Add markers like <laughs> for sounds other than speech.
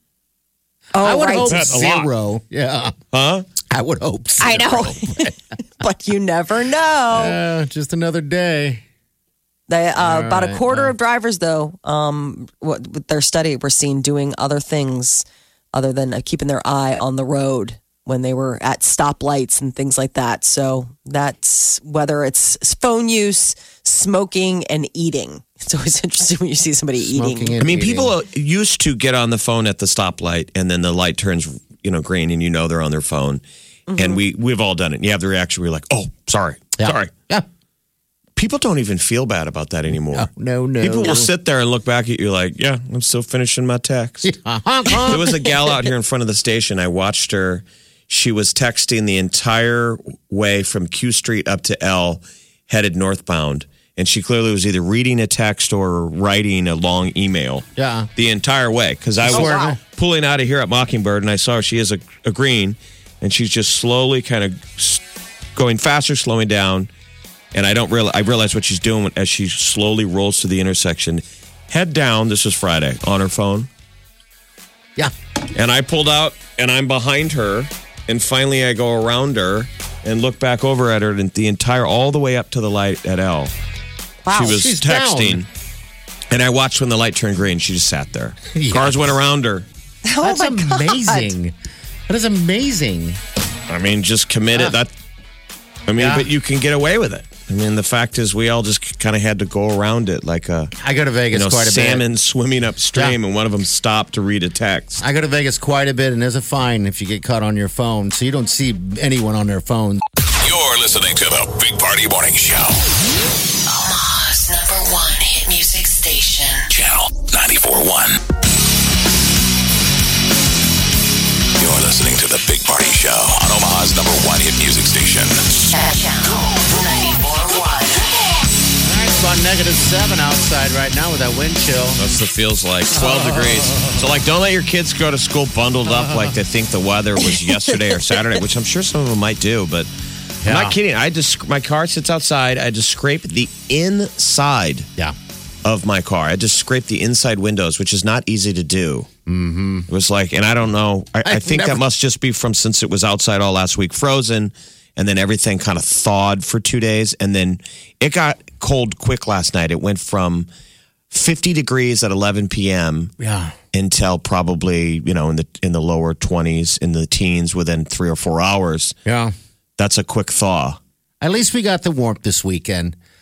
Oh, I would right. hope That's a lot. zero. Yeah. Huh? I would hope so. I know, <laughs> but you never know. Yeah, just another day. They, uh, about a quarter of drivers, though, um, what, with their study, were seen doing other things other than uh, keeping their eye on the road when they were at stoplights and things like that. So that's whether it's phone use, smoking, and eating. It's always <laughs> interesting when you see somebody eating. Smoking and I mean, eating. people uh, used to get on the phone at the stoplight, and then the light turns, you know, green, and you know they're on their phone. And we we've all done it. And you have the reaction where you're like, "Oh, sorry, Yeah. sorry." Yeah. People don't even feel bad about that anymore. No, no. People will sit there and look back at you like, "Yeah, I'm still finishing my text." Uh, <laughs> honk, honk. there was a gal out here in front of the station. I watched her. She was texting the entire way from Q Street up to L, headed northbound. and she clearly was either reading a text or writing a long email. Yeah. the entire way because I was wow. pulling out of here at Mockingbird, and I saw she is a, a green, and she's just slowly kind of s- going faster, slowing down, and I don't realize I realize what she's doing as she slowly rolls to the intersection, head down. This is Friday on her phone. Yeah. And I pulled out and I'm behind her. And finally, I go around her and look back over at her and the entire, all the way up to the light at L. Wow. She was she's texting. And I watched when the light turned green. She just sat <laughs> there. Yes. Cars went around her. Oh That's my God. amazing. That is amazing. I mean, just committed. That. I mean, Yeah. but you can get away with it. I mean, the fact is, we all just kind of had to go around it like a I go to you Vegas know quite a salmon bit. swimming upstream, and one of them stopped to read a text. I go to Vegas quite a bit, and there's a fine if you get caught on your phone. So you don't see anyone on their phone. You're listening to the Big Party Morning Show. Omaha's number one hit music station. Channel 94.1. You're listening to the Big Party Show on Omaha's number one hit music station. Channel 94.1. All right, it's about negative seven outside right now with that wind chill. That's what it feels like. 12 degrees. So, like, don't let your kids go to school bundled up like they think the weather was yesterday or Saturday, which I'm sure some of them might do, but I'm Yeah. not kidding. I just, my car sits outside. I just scrape the inside Yeah. of my car. I just scrape the inside windows, which is not easy to do. Mm-hmm. It was like, and I don't know. I, I I've think that never- must just be from since it was outside all last week, frozen, and then everything kind of thawed for two days, and then it got cold quick last night. It went from 50 degrees at 11 p.m. Yeah. until probably you know in the in the lower 20s, in the teens within three or four hours. Yeah. That's a quick thaw. At least we got the warmth this weekend.